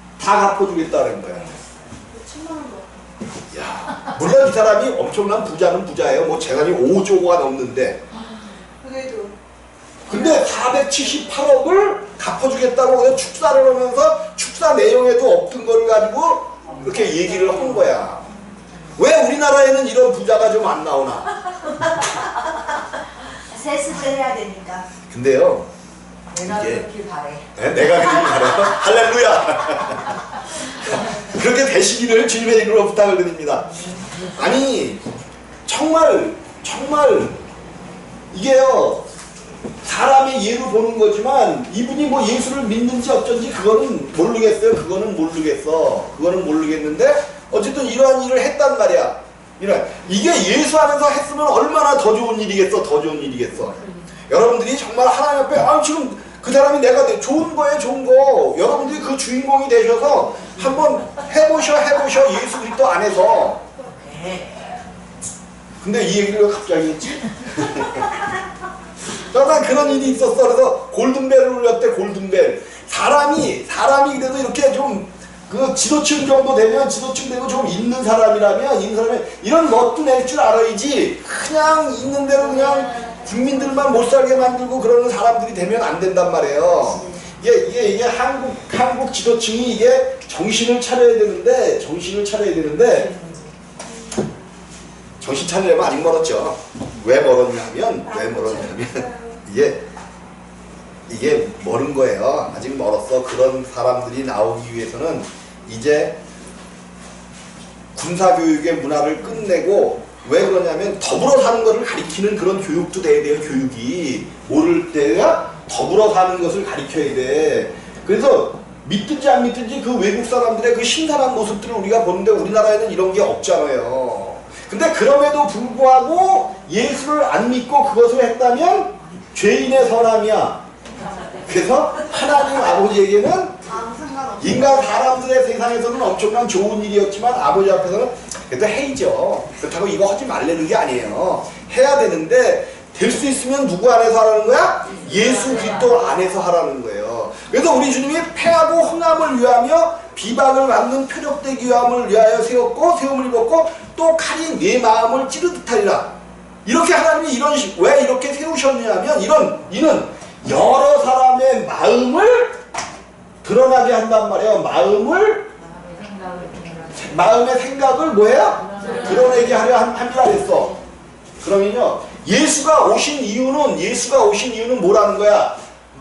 다 갚아주겠다는 거야. 야, 물론 이 사람이 엄청난 부자는 부자예요. 뭐 재산이 5조가 넘는데. 그래도 근데 478억을 갚아주겠다고 그냥 축사를 하면서 축사 내용에도 없던 걸 가지고 이렇게 얘기를 한 거야. 왜 우리나라에는 이런 부자가 좀 안 나오나? 세습을 해야 되니까. 근데요, 내가 이게- 그렇게 바래. 네, 내가 그러길 바라요. 할렐루야. 그렇게 되시기를 주님의 이름으로 부탁을 드립니다. 아니 정말 정말 이게요 사람의 예로 보는 거지만 이분이 뭐 예수를 믿는지 어쩐지 그거는 모르겠어요. 그거는 모르겠어. 그거는 모르겠는데 어쨌든 이러한 일을 했단 말이야. 이런 이게 예수 안에서 했으면 얼마나 더 좋은 일이겠어. 더 좋은 일이겠어. 여러분들이 정말 하나님 앞에 아 지금 그 사람이 내가 내- 좋은 거예요 좋은 거 여러분들이 그 주인공이 되셔서 한번 해보셔 해보셔 예수 그리스도 안에서 근데 이 얘기를 왜 갑자기 했지? 저는 그런 일이 있었어. 그래서 골든벨을 울렸대 골든벨. 사람이 사람이 그래도 이렇게 좀 그 지도층 정도 되면 지도층 되고 좀 있는 사람이라면 있는 사람이 이런 멋도 낼 줄 알아야지. 그냥 있는 대로 그냥 국민들만 못 살게 만들고 그러는 사람들이 되면 안 된단 말이에요. 이게 이게 이게 한국 한국 지도층이 이게 정신을 차려야 되는데 정신을 차려야 되는데 정신 차리려면 아직 멀었죠. 왜 멀었냐면 왜 멀었냐면 이게 이게 멀은 거예요. 아직 멀었어. 그런 사람들이 나오기 위해서는 이제 군사교육의 문화를 끝내고 왜 그러냐면 더불어 사는 것을 가리키는 그런 교육도 돼야 돼요. 교육이 모를 때야 더불어 사는 것을 가리켜야 돼. 그래서 믿든지 안 믿든지 그 외국 사람들의 그 신선한 모습들을 우리가 보는데 우리나라에는 이런 게 없잖아요. 근데 그럼에도 불구하고 예수를 안 믿고 그것을 했다면 죄인의 선함이야. 그래서 하나님 아버지에게는. 인간 사람들의 세상에서는 엄청난 좋은 일이었지만 아버지 앞에서는 그래도 해이죠. 그렇다고 이거 하지 말라는 게 아니에요. 해야 되는데 될 수 있으면 누구 안에서 하라는 거야? 예수 그리스도 안에서 하라는 거예요. 그래서 우리 주님이 패하고 흥함을 위하며 비방을 받는 표적되기 위함을 위하여 세웠고 세움을 입었고 또 칼이 내 마음을 찌르듯하리라. 이렇게 하나님이 이런 식, 왜 이렇게 세우셨냐면 이런 이는 여러 사람의 마음을 드러나게 한단 말이에요. 마음을 마음의 생각을 뭐예요? 드러내게 하려 함- 함이라 했어. 그러면요, 예수가 오신 이유는 예수가 오신 이유는 뭐라는 거야?